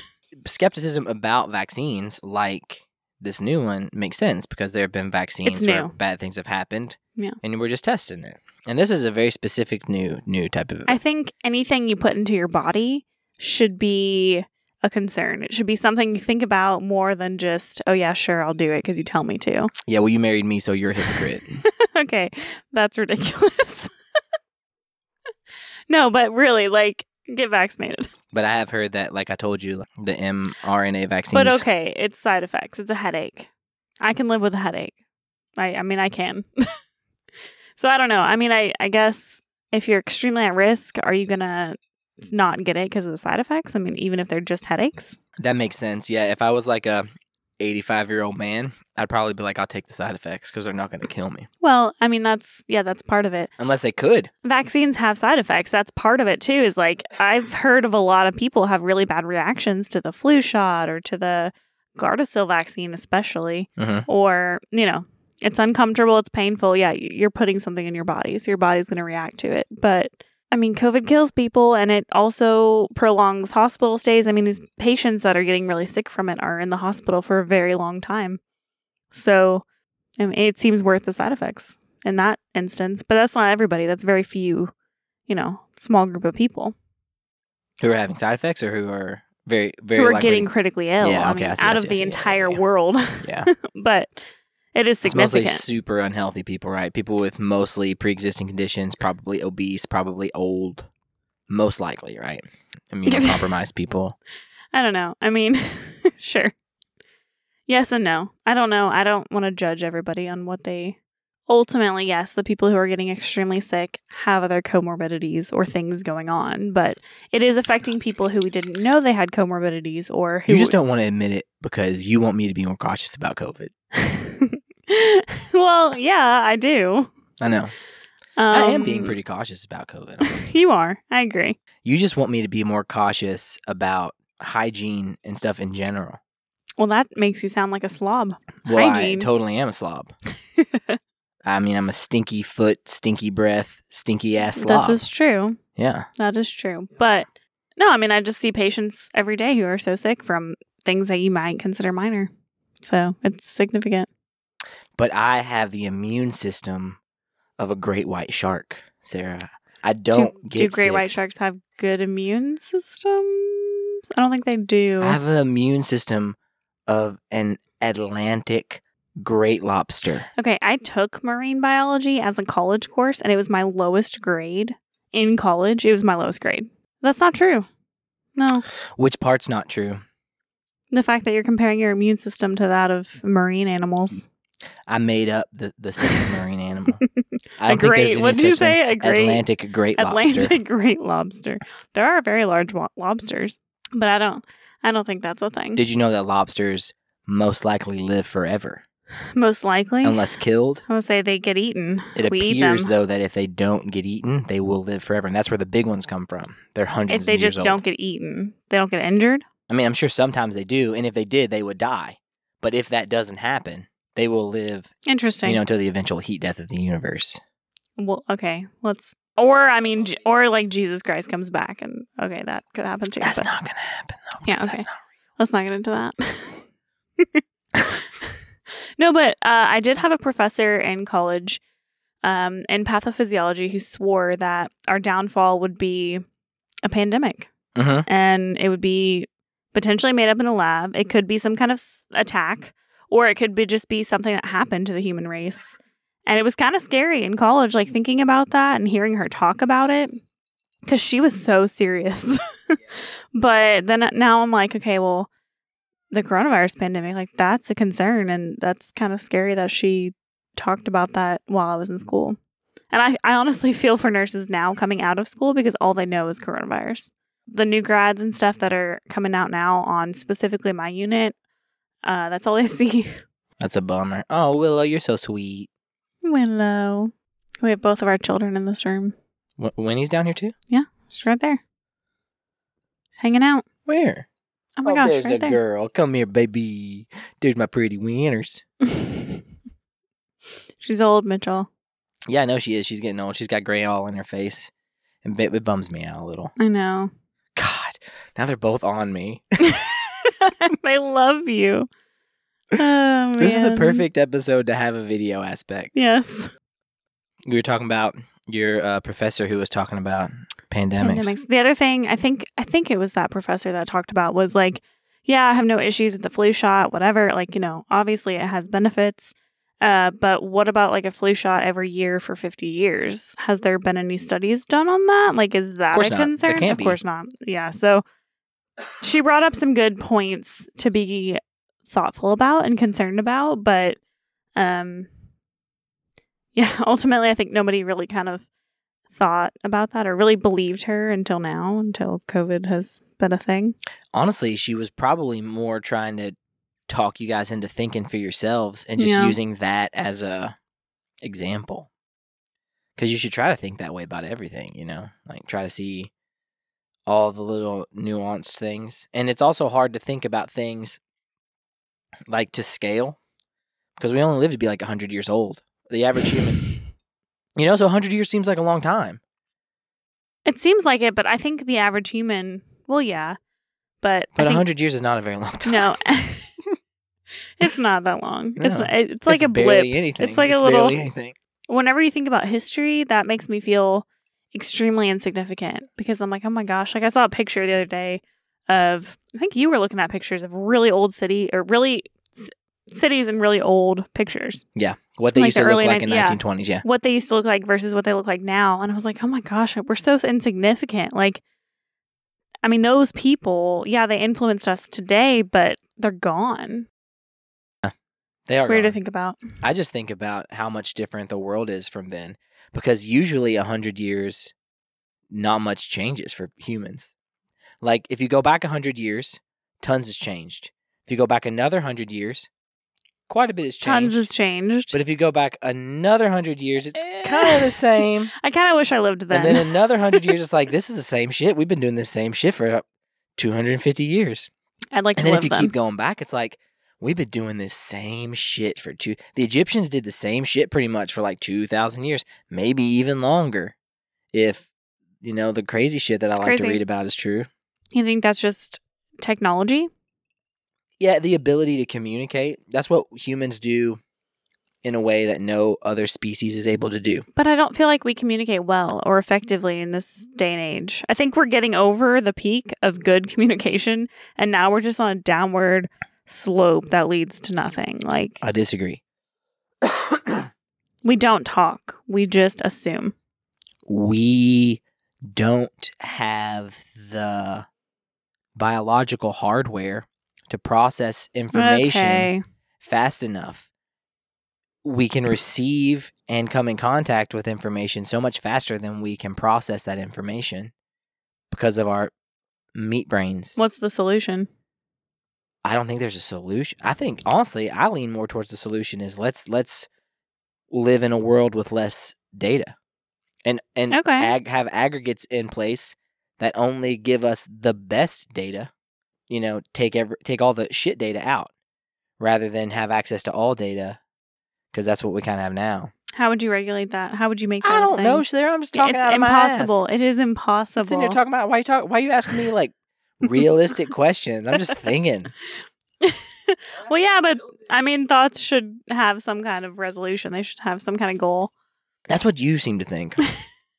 skepticism about vaccines, like this new one, makes sense because there have been vaccines where new. bad things have happened. Yeah. And we're just testing it. And this is a very specific new new type of. I think anything you put into your body should be a concern. It should be something you think about more than just, oh yeah, sure, I'll do it because you tell me to. yeah, well, you married me, so you're a hypocrite. okay, that's ridiculous. no, but really, like, get vaccinated. but I have heard that, like I told you, like, the mRNA vaccines. But okay, it's side effects. It's a headache. I can live with a headache. I, I mean, I can. so I don't know. I mean, I, I guess if you're extremely at risk, are you gonna not get it because of the side effects? I mean, even if they're just headaches. That makes sense. Yeah, if I was like a 85 year old man, I'd probably be like, I'll take the side effects because they're not going to kill me. Well, I mean, that's yeah, that's part of it. Unless they could. vaccines have side effects. That's part of it too. Is like I've heard of a lot of people have really bad reactions to the flu shot or to the Gardasil vaccine, especially. Mhm. Or you know, it's uncomfortable, it's painful. Yeah, y- you're putting something in your body, so your body's going to react to it. But I mean, COVID kills people, and it also prolongs hospital stays. I mean, these patients that are getting really sick from it are in the hospital for a very long time. So I mean, it seems worth the side effects in that instance, but that's not everybody. That's very few, you know, small group of people Who are having side effects or who are very, very who are likely- getting critically ill. Yeah, I okay, mean, I see, I out see, of I the see. Yeah, entire yeah. world, Yeah. but it is It's mostly significant. super unhealthy people, right? People with mostly pre-existing conditions, probably obese, probably old, most likely, right? Immunocompromised people. I don't know. I mean, sure. Yes and no. I don't know. I don't want to judge everybody on what they. Ultimately, yes, the people who are getting extremely sick have other comorbidities or things going on, but it is affecting people who we didn't know they had comorbidities or who You just don't want to admit it because you want me to be more cautious about COVID. well, yeah, I do. I know. Um, I am being pretty cautious about COVID. honestly. you are. I agree. you just want me to be more cautious about hygiene and stuff in general. Well, that makes you sound like a slob. Well, I Hygiene. totally am a slob. I mean, I'm a stinky foot, stinky breath, stinky ass slob. This is true. yeah. That is true. But no, I mean, I just see patients every day who are so sick from things that you might consider minor. So it's significant. but I have the immune system of a great white shark, Sarah. I don't do, get do great white sick. sharks have good immune systems? I don't think they do. I have an immune system of an Atlantic great lobster. Okay, I took marine biology as a college course, and it was my lowest grade in college. It was my lowest grade. That's not true. No, Which part's not true? the fact that you're comparing your immune system to that of marine animals. I made up the the second marine animal. I A don't think there's great, any what did you such thing. say? A great Atlantic great lobster. Atlantic great lobster. There are very large wa- lobsters, but I don't. I don't think that's a thing. Did you know that lobsters most likely live forever Most likely, unless killed? I would say they get eaten. It we eat appears them. though that if they don't get eaten, they will live forever, and that's where the big ones come from. They're hundreds. if they of years just old. don't get eaten, they don't get injured. I mean, I'm sure sometimes they do, and if they did, they would die. But if that doesn't happen, they will live, Interesting. you know, until the eventual heat death of the universe. well, okay. Let's. Or I mean, J- or like Jesus Christ comes back, and okay, that could happen too. That's but not going to happen, though. Yeah, because okay. That's not Let's not get into that. no, but uh, I did have a professor in college um, in pathophysiology who swore that our downfall would be a pandemic Mhm. and it would be potentially made up in a lab. It could be some kind of s- attack or it could be just be something that happened to the human race. And it was kind of scary in college, like thinking about that and hearing her talk about it because she was so serious. but then uh, now I'm like, okay, well, the coronavirus pandemic, like that's a concern. And that's kind of scary that she talked about that while I was in school. And I, I honestly feel for nurses now coming out of school because all they know is coronavirus. The new grads and stuff that are coming out now on specifically my unit, uh, that's all they see. That's a bummer. Oh, Willow, you're so sweet. Willow. We have both of our children in this room. W- Winnie's down here too. She's right there. Hanging out. Where? Oh my gosh, there's right a there. girl. Come here, baby. There's my pretty wieners. She's old, Mitchell. Yeah, I know she is. She's getting old. She's got gray all in her face, and it, it bums me out a little. I know. God, now they're both on me. I love you. Oh, This is the man. perfect episode to have a video aspect. Yes. We were talking about your uh, professor who was talking about pandemics. Pandemics. The other thing I think I think it was that professor that talked about was like, yeah, I have no issues with the flu shot, whatever. Like, you know, obviously it has benefits. Uh, but what about like a flu shot every year for 50 years? Has there been any studies done on that? Like, is that course a not. There concern? can't of be. course not. Yeah. So she brought up some good points to be thoughtful about and concerned about, but um yeah, ultimately I think nobody really kind of thought about that or really believed her until now, until COVID has been a thing. Honestly, she was probably more trying to talk you guys into thinking for yourselves and just Yeah. using that as a example. Because you should try to think that way about everything, you know, like try to see all the little nuanced things. And it's also hard to think about things like to scale because we only live to be like 100 years old. The average human, you know, so 100 years seems like a long time. It seems like it, but I think the average human, well, yeah, but But I a think, 100 years is not a very long time. no, it's not that long. It's No. not, it's like It's a blip. barely anything. It's like a little- barely anything. Whenever you think about history, that makes me feel extremely insignificant because I'm like, oh my gosh, like I saw a picture the other day of I think you were looking at pictures of really old city or really c- cities and really old pictures. Yeah, what they Like used the to look early like in nin- yeah. 1920s. Yeah, what they used to look like versus what they look like now. And I was like, oh my gosh, we're so insignificant. Like, I mean, those people, yeah, they influenced us today, but they're gone. they It's are. weird to gone. think about. I just think about how much different the world is from then, because usually a hundred years, not much changes for humans. Like if you go back a hundred years, tons has changed. If you go back another hundred years, quite a bit has changed. Tons has Eh. changed. But if you go back another hundred years, it's kind of the same. I kind of wish I lived And then. then another hundred years, it's like this is the same shit. We've been doing this same shit for two hundred and fifty years. I'd like to And then live if you then. keep going back, it's like we've been doing this same shit for two. The Egyptians did the same shit pretty much for like two thousand years, maybe even longer, if you know the crazy shit that It's I like to crazy. read about is true. you think that's just technology? Yeah, the ability to communicate. That's what humans do in a way that no other species is able to do. But I don't feel like we communicate well or effectively in this day and age. I think we're getting over the peak of good communication, and now we're just on a downward slope that leads to nothing. Like, I disagree. We don't talk. We just assume. we don't have the biological hardware to process information Okay. fast enough, we can receive and come in contact with information so much faster than we can process that information because of our meat brains. What's the solution? I don't think there's a solution. I think honestly, I lean more towards the solution is let's let's live in a world with less data, and and Okay. ag- have aggregates in place that only give us the best data you know, take every take all the shit data out rather than have access to all data because that's what we kind of have now. How would you regulate that? How would you make that? I a don't thing? know, Sarah. I'm just talking it's out of my ass. impossible. It is impossible. I'm sitting here talking about why you talk. Why you asking me like realistic questions? I'm just thinking. well, yeah, but I mean, thoughts should have some kind of resolution. They should have some kind of goal. That's what you seem to think.